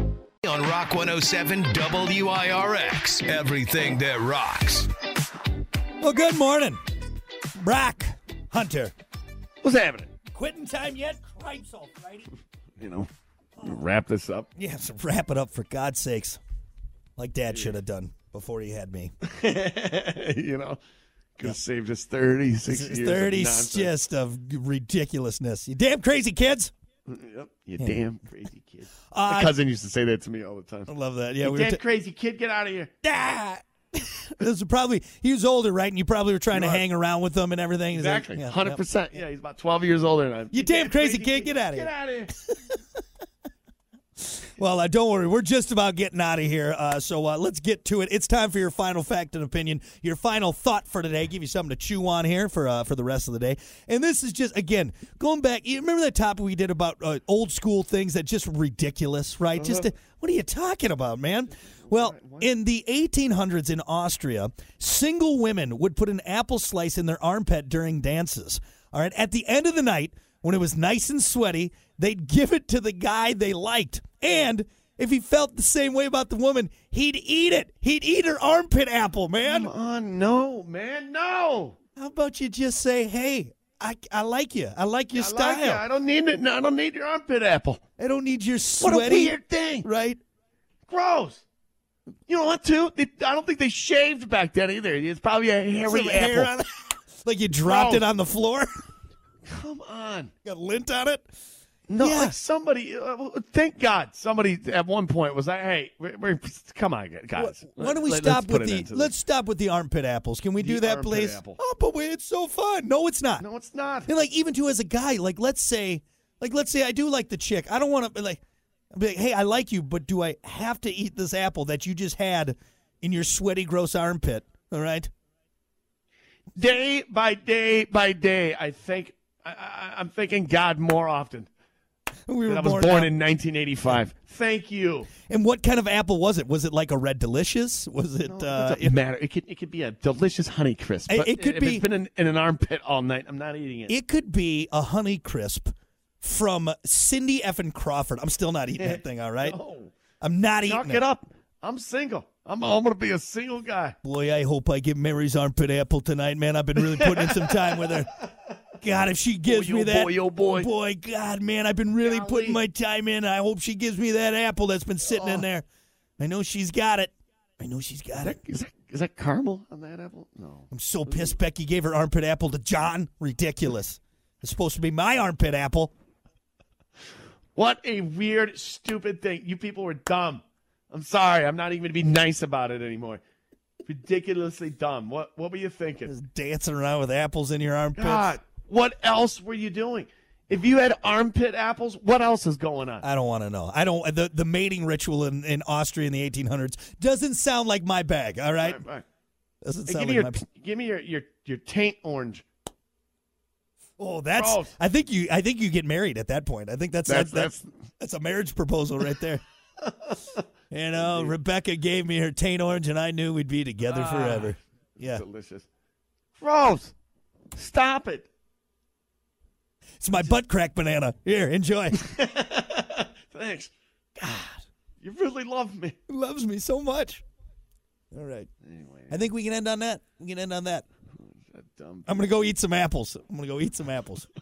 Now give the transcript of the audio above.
on Rock 107 WIRX. Everything that rocks. Well, good morning, Brack Hunter. What's happening? Quitting time yet? Cripes alrighty. You know, wrap this up. Yeah, so wrap it up for God's sakes, like Dad should have done before he had me. you know, could have saved us 30, 60 years. of Thirty nonsense. just of ridiculousness. You damn crazy kids. Yep. You damn crazy kid. My cousin used to say that to me all the time. I love that. Uh, Yeah, you we damn were. T- crazy kid, get out of here. ah! this is probably he was older, right? And you probably were trying to Right. hang around with them and everything. He's like, Exactly. yeah, 100%. Yeah. he's about 12 years older than I am. You damn crazy kid, get outta here. Get out of here. yep. Well, uh, don't worry, we're just about getting out of here. Uh, so uh, let's get to it. It's time for your final fact and opinion, your final thought for today. Give you something to chew on here for uh, for the rest of the day. And this is just again going back. You remember that topic we did about uh, old school things that just ridiculous, right? Just uh, what are you talking about, man? Well, in the 1800s in Austria, single women would put an apple slice in their armpit during dances. All right. At the end of the night, when it was nice and sweaty, they'd give it to the guy they liked. And if he felt the same way about the woman, he'd eat it. He'd eat her armpit apple, man. Come on. No, man. No. How about you just say, hey, I, I like you. I like your I style. like you. I don't need it. No, I don't need your armpit apple. I don't need your What sweaty. a weird thing. Right? Gross. You know what, too? They- I don't think they shaved back then either. It's probably a hairy Some apple. hair on- like you dropped Gross. it on the floor, Come on. got lint on it. No, Yeah. like somebody. Uh, thank God, somebody at one point was like, "Hey, we're, we're, come on, guys." Why don't we Let- stop let's put with an the end to this. let's stop with the armpit apples? Can we do The that, armpit please? apple. Oh, but wait, it's so fun. No, it's not. No, it's not. And like even too as a guy, like let's say, like let's say I do like the chick. I don't want to like, be like, hey, I like you, but do I have to eat this apple that you just had in your sweaty, gross armpit? All right. Day by day by day, I think I, I, I'm thanking God more often. We that I were was born, out. in 1985. Thank you. And what kind of apple was it? Was it like a red delicious? Was it? uh, Doesn't matter. It could it could be a delicious honey crisp. It- but it could if be- It's been in, in an armpit all night. I'm not eating it. It could be a honey crisp from Cindy effing Crawford. I'm still not eating that thing. All right. No. I'm not eating Knock it up. I'm single. I'm, I'm gonna be a single guy. Boy, I hope I get Mary's armpit apple tonight, man. I've been really putting in some time with her. God, if she gives Boy, me oh that, boy, oh boy. God, man, I've been really putting my time in. I hope she gives me that apple that's been sitting in there. I know she's got it. I know she's got it. Is that, is that caramel on that apple? No. I'm so pissed Becky gave her armpit apple to John. Ridiculous. It's supposed to be my armpit apple. What a weird, stupid thing. You people were dumb. I'm sorry. I'm not even gonna be nice about it anymore. Ridiculously dumb. What what were you thinking? Just dancing around with apples in your armpits. God, what else were you doing? If you had armpit apples, what else is going on? I don't want to know. I don't. The, the mating ritual in, in Austria in the 1800s doesn't sound like my bag, all right? All right. Doesn't Hey, sound give like me your my bag. give me your, your your taint orange. Oh, that's. Gross. I think you. I think you get married at that point. I think that's that's That's- that's, that's, a marriage proposal right there. you know, Rebecca gave me her taint orange, and I knew we'd be together Ah. forever. Yeah, Delicious. Gross. Stop it. it's my butt crack banana. Here, enjoy. Thanks. God, you really love me. He loves me so much. All right. I think we can end on that. We can end on that. Dumb, I'm gonna go eat some apples. I'm gonna go eat some apples.